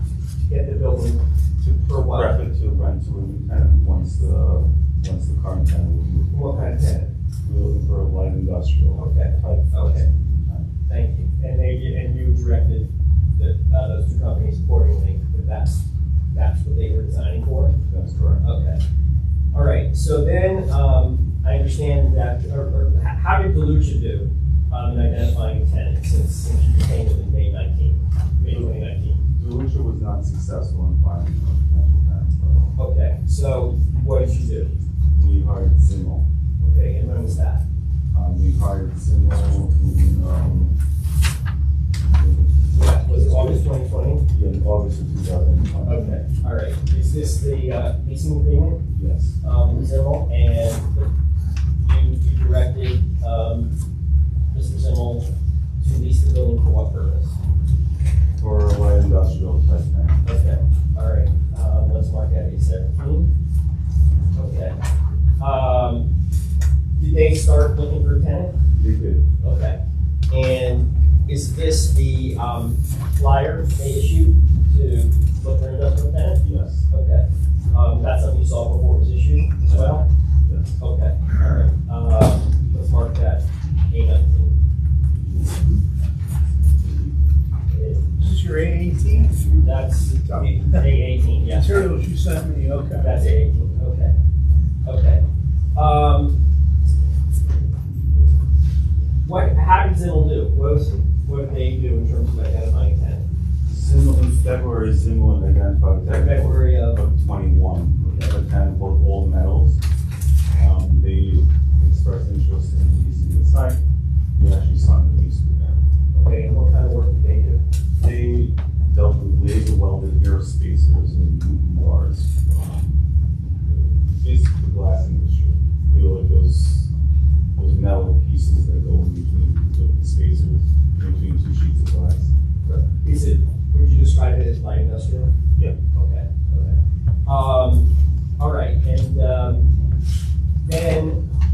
get the building to, for what? Prep it to rent to a new tenant once the, once the current tenant would move. What kind of tenant? We're looking for a light industrial Okay, type. okay, thank you. And they, and you directed the, uh, those two companies accordingly, that that's, that's what they were designing for? That's correct. Okay. All right, so then, um, I understand that, or, or h- how did Delucia do, um, in identifying a tenant since, since you became it in May nineteen, May twenty nineteen? Delucia was not successful in finding a potential tenant for Okay, so what did you do? it. We hired Simmel. Okay, and when was that? Um, we hired Simmel in, um, Was it August twenty twenty? in August of two thousand and five. Okay, all right. Is this the, uh, leasing agreement, Yes, um, Zimmel, and you, you directed, um, Mr. Zimmel to lease the building for what purpose? for a light industrial type tenant. Okay, all right, um, let's mark that at seventeen. "Hmm?" Okay. Um, did they start looking for a tenant? They did, Okay. And is this the, um, flyer they issued to look for an industrial tenant? yes, Okay. Um, that's something you saw before it was issued as well? yes. Okay, all right. Um, let's mark that A nineteen. Is this your eight eighteen? That's A eighteen, yes. Materials you sent me, okay. That's eighteen, okay, okay. Um, what, how did Zimmel do? What was, what did they do in terms of identifying tenant? Simmel in February, Simmel had identified a tenant. February of, of twenty-one, the other ten both old metals. Um, they expressed interest in leasing the site, we actually signed the lease with them. okay, and what kind of work did they do? They dealt with laser welded air spacers and bars, um, basically the glass industry. They were like those, those metal pieces that go in between the spacers, in between two sheets of glass. Is it, would you describe it as light industrial? Yeah. Okay, Um, okay. um, uh, um,